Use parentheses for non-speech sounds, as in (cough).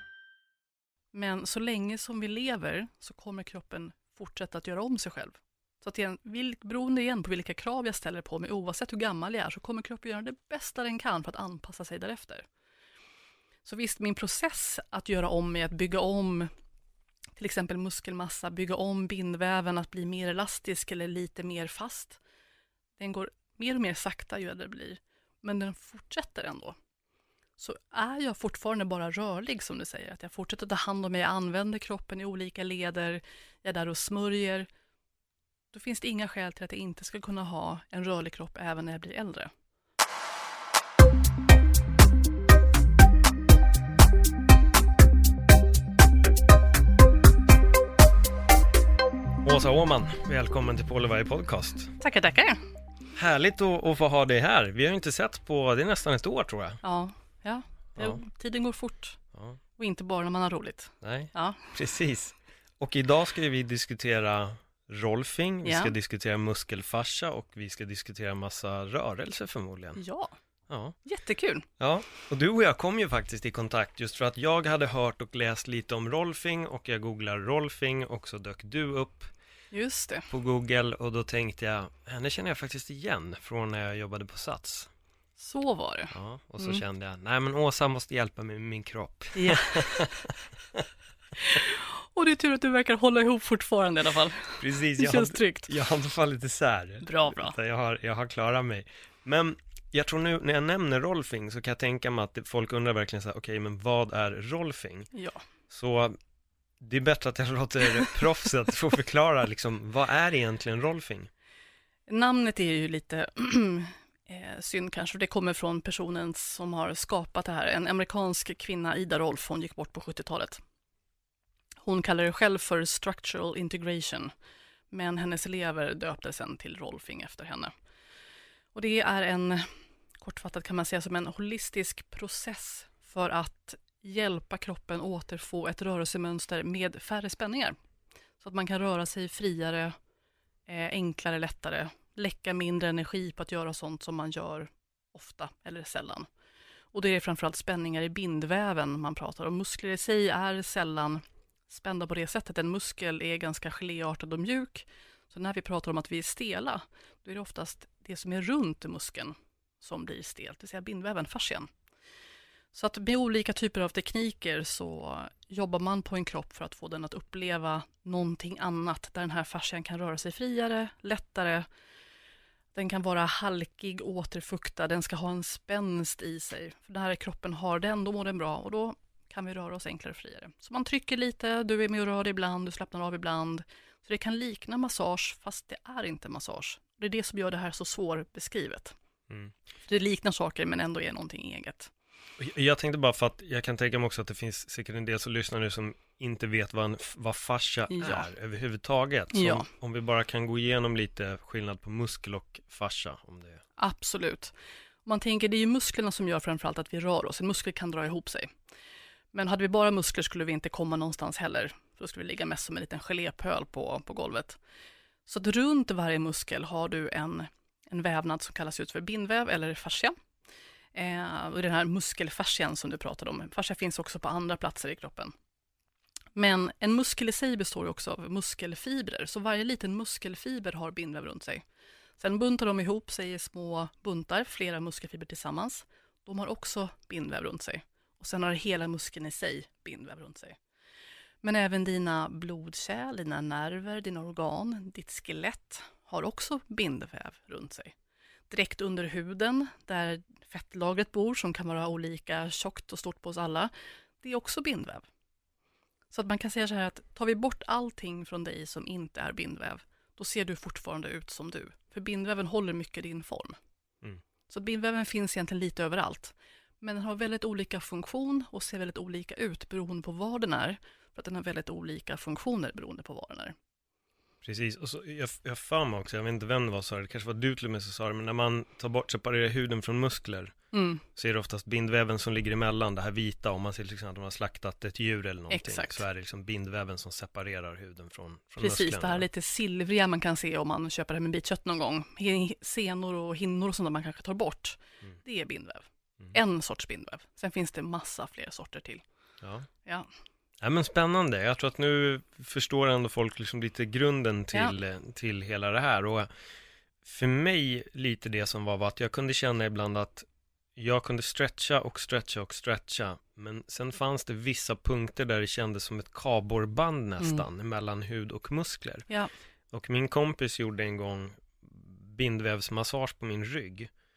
Men så länge som vi lever så kommer kroppen fortsätta att göra om sig själv. Så att igen, beroende igen på vilka krav jag ställer på mig, oavsett hur gammal jag är, så kommer kroppen göra det bästa den kan för att anpassa sig därefter. Så visst, min process att göra om mig, att bygga om till exempel muskelmassa, bygga om bindväven att bli mer elastisk eller lite mer fast. Den går mer och mer sakta ju äldre det blir, men den fortsätter ändå. Så är jag fortfarande bara rörlig som du säger, att jag fortsätter ta hand om mig, jag använder kroppen i olika leder, jag är där och smörjer, då finns det inga skäl till att jag inte ska kunna ha en rörlig kropp även när jag blir äldre. Åsa Åman, välkommen till Varje podcast. Tackar, tackar. Härligt att, att få ha dig här. Vi har ju inte sett på, det är nästan ett år tror jag. Ja, ja. Ja. tiden går fort. Ja. Och inte bara när man har roligt. Nej, Ja, precis. Och idag ska vi diskutera rolfing, vi Ja. ska diskutera muskelfascia och vi ska diskutera massa rörelser förmodligen. ja. Ja. jättekul. ja, och du och jag kom ju faktiskt i kontakt just för att jag hade hört och läst lite om rolfing och jag googlar rolfing och så dök du upp Just det. på Google och då tänkte jag, henne känner jag faktiskt igen från när jag jobbade på Sats. Så var det. Ja, och så Mm. kände jag, nej men Åsa måste hjälpa mig med min kropp. Ja. (laughs) Och det är tur att du verkar hålla ihop fortfarande i alla fall. Precis, Det jag känns har, tryggt. jag har inte fallit isär. Bra, bra. Jag har, jag har klarat mig. Men jag tror nu när jag nämner rolfing så kan jag tänka mig att folk undrar verkligen så här, okej men vad är rolfing? Ja. Så det är bättre att jag låter proffset få förklara liksom, vad är egentligen rolfing? Namnet är ju lite (clears throat) eh, synd kanske, det kommer från personen som har skapat det här. En amerikansk kvinna, Ida Rolf, hon gick bort på 70-talet. Hon kallar det själv för structural integration, men hennes elever döpte sen till rolfing efter henne. Och det är en, kortfattat kan man säga, som en holistisk process för att hjälpa kroppen återfå ett rörelsemönster med färre spänningar. Så att man kan röra sig friare, eh, enklare, lättare, läcka mindre energi på att göra sånt som man gör ofta eller sällan. Och det är framförallt spänningar i bindväven man pratar om. Muskler i sig är sällan spända på det sättet. En muskel är ganska geléartad och mjuk. Så när vi pratar om att vi är stela, då är det oftast det som är runt muskeln som blir stelt, det vill säga bindväven, fascian. Så att med olika typer av tekniker så jobbar man på en kropp för att få den att uppleva någonting annat, där den här fascian kan röra sig friare, lättare. Den kan vara halkig, återfuktad, den ska ha en spänst i sig. För den här kroppen har den, då mår den bra och då kan vi röra oss enklare och friare. Så man trycker lite, du är med och rör dig ibland, du slappnar av ibland. Så det kan likna massage, fast det är inte massage. Det är det som gör det här så svårbeskrivet. Mm. Det liknar saker men ändå är någonting eget. Jag tänkte bara för att jag kan tänka mig också att det finns säkert en del som lyssnar nu som inte vet vad, en, vad fascia Ja. är överhuvudtaget. Så Ja. om, vi bara kan gå igenom lite skillnad på muskel och fascia. Om det Absolut. Man tänker, det är ju musklerna som gör framförallt att vi rör oss. En muskel kan dra ihop sig. Men hade vi bara muskler skulle vi inte komma någonstans heller. Då skulle vi ligga mest som en liten gelépöl på, på golvet. Så att runt varje muskel har du en, en vävnad som kallas ut för bindväv eller fascia. Eh, och den här muskelfascian som du pratade om. Fascia finns också på andra platser i kroppen. Men en muskel i sig består också av muskelfibrer, så varje liten muskelfiber har bindväv runt sig. Sen buntar de ihop sig i små buntar, flera muskelfibrer tillsammans. De har också bindväv runt sig. Och sen har hela muskeln i sig bindväv runt sig. Men även dina blodkärl, dina nerver, dina organ, ditt skelett har också bindväv runt sig. Direkt under huden, där fettlagret bor, som kan vara olika tjockt och stort på oss alla, det är också bindväv. Så att man kan säga så här att tar vi bort allting från dig som inte är bindväv, då ser du fortfarande ut som du. För bindväven håller mycket din form. Mm. Så bindväven finns egentligen lite överallt. Men den har väldigt olika funktion och ser väldigt olika ut beroende på var den är. För att den har väldigt olika funktioner beroende på var den är. Precis, och så, jag, har för mig också, jag vet inte vem det var som sa det, det kanske var du till och med som sa det, men när man tar bort, separerar huden från muskler, Mm. så är det oftast bindväven som ligger emellan, det här vita, om man ser till exempel att man har slaktat ett djur eller någonting, Exakt. så är det liksom bindväven som separerar huden från, från Precis, musklerna. det här lite silvriga man kan se om man köper det med bitkött någon gång. Senor och hinnor och sånt där man kanske tar bort. Mm. Det är bindväv. Mm. En sorts bindväv. Sen finns det massa fler sorter till. Ja. Ja, Ja men spännande, jag tror att nu förstår ändå folk liksom lite grunden till, eh, till hela det här. Och för mig lite det som var, var att jag kunde känna ibland att jag kunde stretcha och stretcha och stretcha. Men sen fanns det vissa punkter där det kändes som ett kardborreband nästan mellan hud och muskler. Ja. och min kompis gjorde en gång bindvävsmassage på min rygg